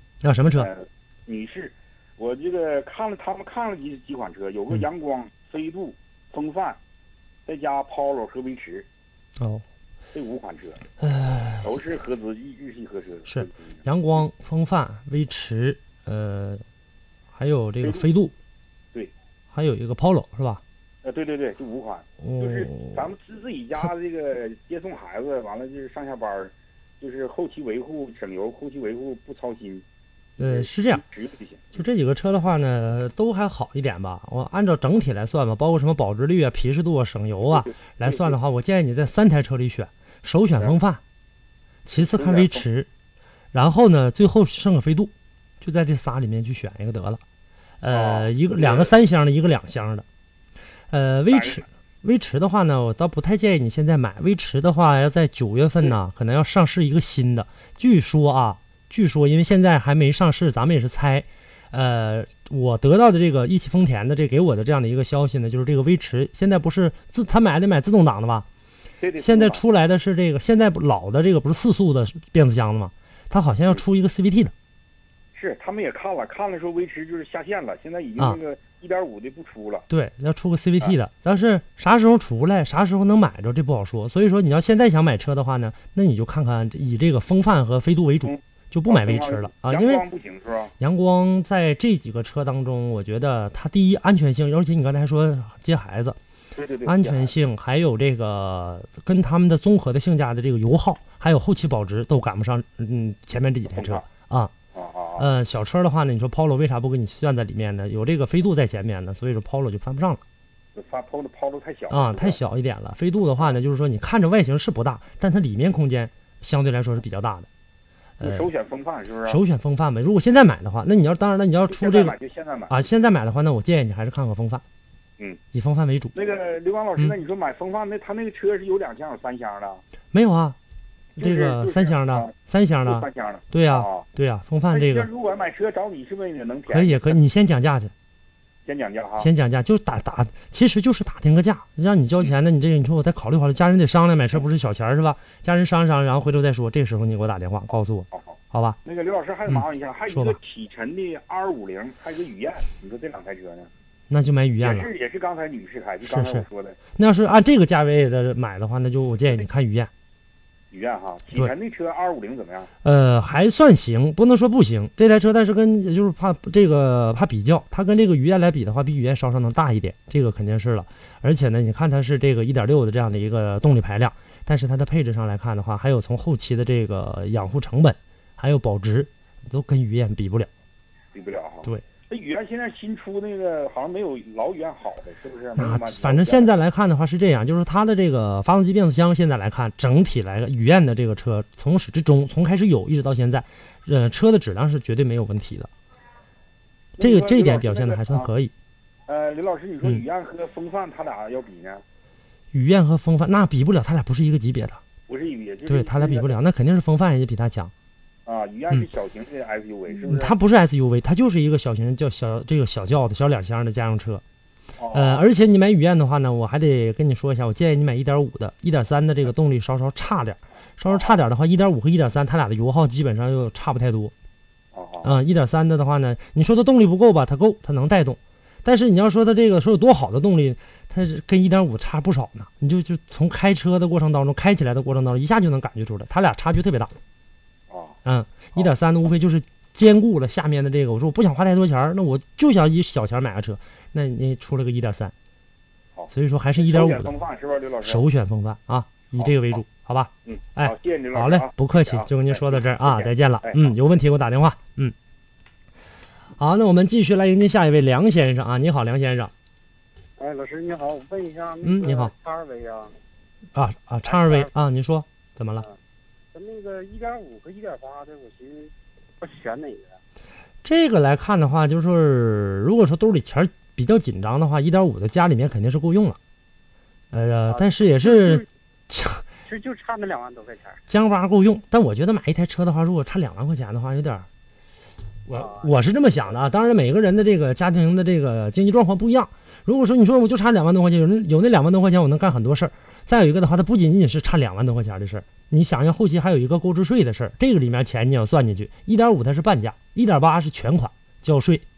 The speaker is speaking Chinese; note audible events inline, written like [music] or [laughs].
那、什么车？呃，女士，我这个看了他们看了几几款车，有个嗯阳光、飞度、风范，再加 Polo 和威驰哦，这五款车，都是合资日日系合资，是合资阳光、风范、威驰，呃，还有这个飞度，对，还有一个 Polo 是吧？呃，对对对，这五款。哦就是咱们自自己家这个接送孩子，完了就是上下班儿，就是后期维护省油，后期维护不操心。呃是这样，直就行。就这几个车的话呢，都还好一点吧。我按照整体来算吧，包括什么保值率啊、皮实度啊、省油啊对对来算的话，我建议你在三台车里选，首选风范，其次看威驰，然后呢，最后剩个飞度，就在这仨里面去选一个得了。呃，哦一个对两个三厢的，一个两厢的。呃，威反驰正，威驰的话呢，我倒不太建议你现在买。威驰的话，要在九月份呢，可能要上市一个新的。据说啊，据说因为现在还没上市，咱们也是猜。呃，我得到的这个一汽丰田的这给我的这样的一个消息呢，就是这个威驰现在不是自他买的买自动挡的吧？这得现在出出来的是这个，现在老的这个不是四速的变速箱了吗？它好像要出一个 CVT 的。是他们也看了，看了说维持就是下线了，现在已经啊那个一点五的不出了。对，要出个 CVT 啊的，但是啥时候出来，啥时候能买着，这不好说。所以说，你要现在想买车的话呢，那你就看看以这个风范和飞度为主嗯，就不买威驰了啊，阳因为光不行是吧？阳光在这几个车当中，我觉得它第一安全性，而且你刚才还说接孩子，对对对，安全性还有这个跟他们的综合的性价比的这个油耗，还有后期保值都赶不上，嗯，前面这几台车啊。啊啊啊！呃，小车的话呢，你说 Polo 为啥不给你算在里面呢？有这个飞度在前面呢，所以说 Polo 就犯不上了。发抛的抛的太小了呃啊，太。小一点了。飞度的话呢，就是说你看着外形是不大，但它里面空间相对来说是比较大的。是呃吧你，首选风范是不是？首选风范呗。如果现在买的话，那你要当然了，你要就出现在这个买就现在买。啊，现在买的话，那我建议你还是看看风范，嗯，以风范为主。那个刘刚老师嗯，那你说买风范，那他那个车是有两厢有三厢的，没有啊，就这是个就是三厢啊的，三厢有的，三厢的。对呀、啊，对呀、风范那这你个如果买车找你是不是也能可便宜？啊以可以，你先讲价去，先讲价哈。先讲价，就打打，其实就是打听个价，让你交钱的，你这个你说我再考虑考虑，家人得商量，买车不是小钱儿是吧？家人商量商量，然后回头再说，这时候你给我打电话告诉我，好好，好吧？那个刘老师还麻烦一下，还有嗯说一个吧启辰的 R 五零，还有一个雨燕，你说这两台车呢？那就买雨燕也了。是也是刚才女士开，就刚才是是我说的那要是按这个价位的买的话，那就我建议你看雨燕，雨燕哈。启对辰那车 R 五零怎么样？呃，还算行，不能说不行。这台车，但是跟就是怕这个怕比较，它跟这个雨燕来比的话，比雨燕稍稍能大一点，这个肯定是了。而且呢，你看它是这个1.6的这样的一个动力排量，但是它的配置上来看的话，还有从后期的这个养护成本，还有保值，都跟雨燕比不了。比不了哈。对。那雨燕现在新出那个好像没有老雨燕好的，是不是？没有那买啊反正现在来看的话是这样，就是它的这个发动机变速箱现在来看，整体来雨燕的这个车从始至终，从开始有一直到现在，呃，车的质量是绝对没有问题的，那这你个说这一刘点老师表现的那个还算啊可以。呃，刘老师，你说嗯雨燕和风范它俩要比呢？雨燕和风范那比不了，它俩不是一个级别的，不是雨，就是对，它俩比不了了，嗯那肯定是风范人家比它强。啊。雨燕是小型的 SUV，是不是？它不是 SUV，它就是一个小型叫小这个小轿子、小两厢的家用车。哦呃，而且你买雨燕的话呢，我还得跟你说一下，我建议你买1.5的，1.3的嗯这个动力稍稍差点儿，稍哦稍差点儿的话，1.5和1.3它俩的油耗基本上又差不太多。哦哦啊、1.3的的话呢，你说它动力不够吧，它够，它能带动，但是你要说它这个说有多好的动力，它是跟1.5差不少呢。你就就从开车的过程当中，开起来的过程当中，一下就能感觉出来，它俩差距特别大。哦嗯，1.3的无非就是兼顾了下面的这个，我说我不想花太多钱儿，那我就想以小钱买个车，那你出了个一点三好，所以说还是一点首五选的风范是吧，刘老师？首选风范啊，以这个为主，好吧？嗯，哎好，谢谢您老师。好嘞啊，不客气啊，就跟您说到这儿啊，哎再见了哎。嗯，有问题给我打电话。嗯，好，那我们继续来迎接下一位梁先生啊，你好，梁先生哎，老师你好，我问一下，嗯你好，叉二维啊，啊啊，叉二哎位啊，您说怎么了？咱那个一点五和一点八的，我寻思我选哪个？啊这个来看的话，就是如果说兜里钱儿比较紧张的话，一点五的家里面肯定是够用了，呃啊，但是也 [laughs] 是其实就差那两万多块钱儿。将巴够用。但我觉得买一台车的话，如果差两万块钱的话，有点儿，我啊我是这么想的啊。当然，每个人的这个家庭的这个经济状况不一样。如果说你说我就差两万多块钱，有那有那两万多块钱，我能干很多事儿。再有一个的话，它不仅仅是差两万多块钱的事儿，你想想后期还有一个购置税的事儿，这个里面钱你要算进去。一点五它是半价，一点八是全款交税，